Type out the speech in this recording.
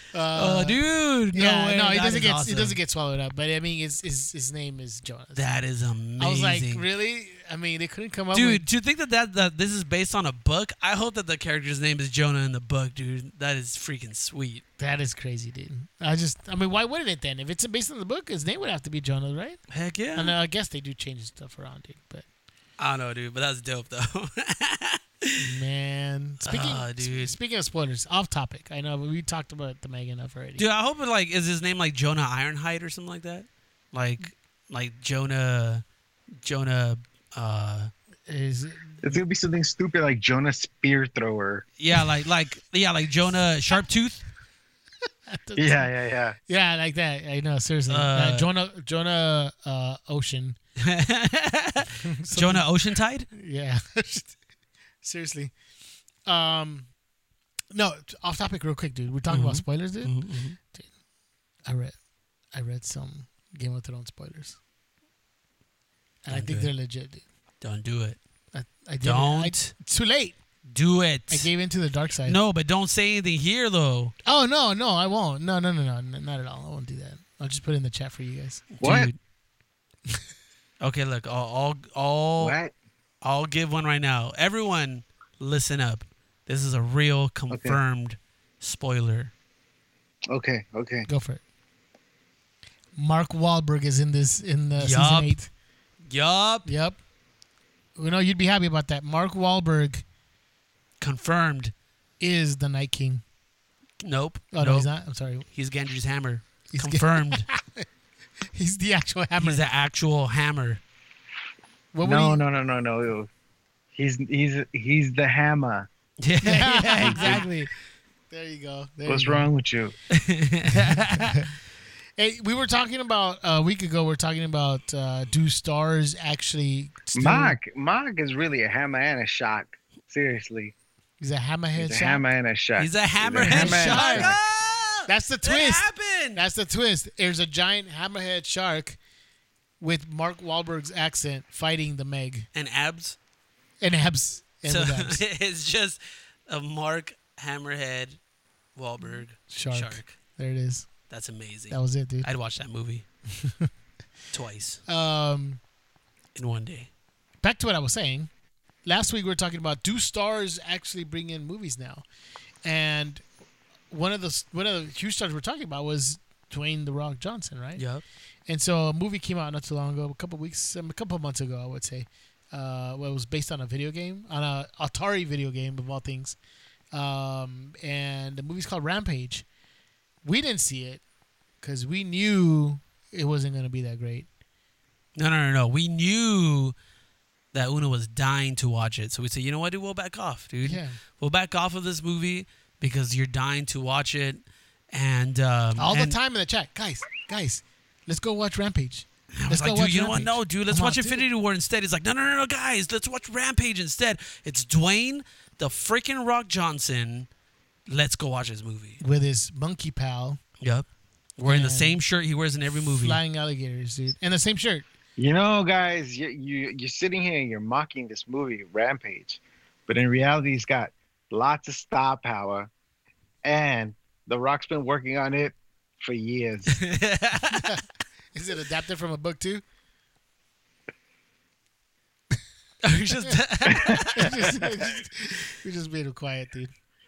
Oh, uh, dude. No Yeah, way. no, he That doesn't is get awesome. he doesn't get swallowed up. But I mean, his his, his name is Jonas. That is amazing. I was like, really? I mean, they couldn't come up Dude, with. do you think that, that that this is based on a book? I hope that the character's name is Jonah in the book, dude. That is freaking sweet. That is crazy, dude. I just, I mean, why wouldn't it then? If it's based on the book, his name would have to be Jonas, right? Heck yeah. And I guess they do change stuff around, dude. But I don't know, dude, but that's dope though. man, speaking Ah, sp- dude. speaking of spoilers, off topic. I know but we talked about the Meg enough already. dude, I hope it, like is his name like Jonah Ironhide or something like that? Like like Jonah Jonah uh Is It's gonna be something stupid like Jonah Spear Thrower. yeah, like like yeah, like Jonah Sharptooth. Yeah, yeah, yeah. yeah, like that. I know, seriously. Uh, Uh, Jonah Jonah uh, Ocean. Jonah Oceantide? Yeah. Seriously. Um no, off topic real quick, dude. We're talking about Mhm. spoilers, dude. Mhm. I read I read some Game of Thrones spoilers. And I Don't think do they're legit, dude. Don't do it. I, I did- Don't I- too late. do it. I gave in to the dark side. no, but don't say anything here though. Oh no, no, I won't. No, no, no, no, n- not at all. I won't do that. I'll just put it in the chat for you guys. What? Dude. okay, look, I'll I'll I'll, What? I'll give one right now. Everyone, listen up. This is a real confirmed spoiler. Okay, okay. Go for it. Mark Wahlberg is in this in the Yup. season eight. Yup, Yep. We know you'd be happy about that. Mark Wahlberg confirmed. is the Night King. Nope. Oh no, nope. he's not. I'm sorry. He's Gendry's hammer. He's Gen- confirmed. He's the actual hammer. he's the actual hammer. what would no, he- no, no, no, no. He's he's he's the hammer. Yeah, yeah, exactly. There you go. There What's you Mm-hmm. go. wrong with you? Hey, we were talking about uh, a week ago. We are talking about uh, do stars actually? still- Mock Mock is really a hammer and a shock. Seriously, He's a hammerhead. he's a shark. hammer and a shock. He's a hammer hammerhead and a shark. shark. Ah, That's the That twist. happened. That's the twist. There's a giant hammerhead shark with Mark Wahlberg's accent fighting the Meg and abs. and abs and so with abs. it's just a Mark Hammerhead Wahlberg Shark. shark. There it is. That's amazing. That was it, dude. I'd watch that movie twice Um, in one day. back to what I was saying. Last week we were talking about do stars actually bring in movies now, and one of the one of the huge stars we're talking about was Dwayne the Rock Johnson, right? Yep. And so a movie came out not too long ago, a couple weeks, um, a couple months ago, I would say. Uh, well, it was based on a video game, on a Atari video game of all things. Um, and the movie's called Rampage. We didn't see it because we knew it wasn't going to be that great. No, no, no, no. We knew that Una was dying to watch it, so we said, you know what, dude, we'll back off, dude. Yeah. We'll back off of this movie because you're dying to watch it, and um, All and the time in the chat, guys, guys, let's go watch Rampage. I Let's was go like, watch dude, you know what? Rampage. No, dude, let's Come on, watch do it. Infinity War instead. He's like, no, no, no, no, guys, let's watch Rampage instead. It's Dwayne the freaking Rock Johnson. Let's go watch this movie. With his monkey pal, Yep. Wearing the And same shirt he wears in every movie. flying alligators, dude, and the same shirt. You know, guys, you, you you're sitting here and you're mocking this movie, Rampage, But in reality, he's got lots of star power, and The Rock's been working on it for years. Is it adapted from a book too? We're just- we just, we just made him quiet, dude.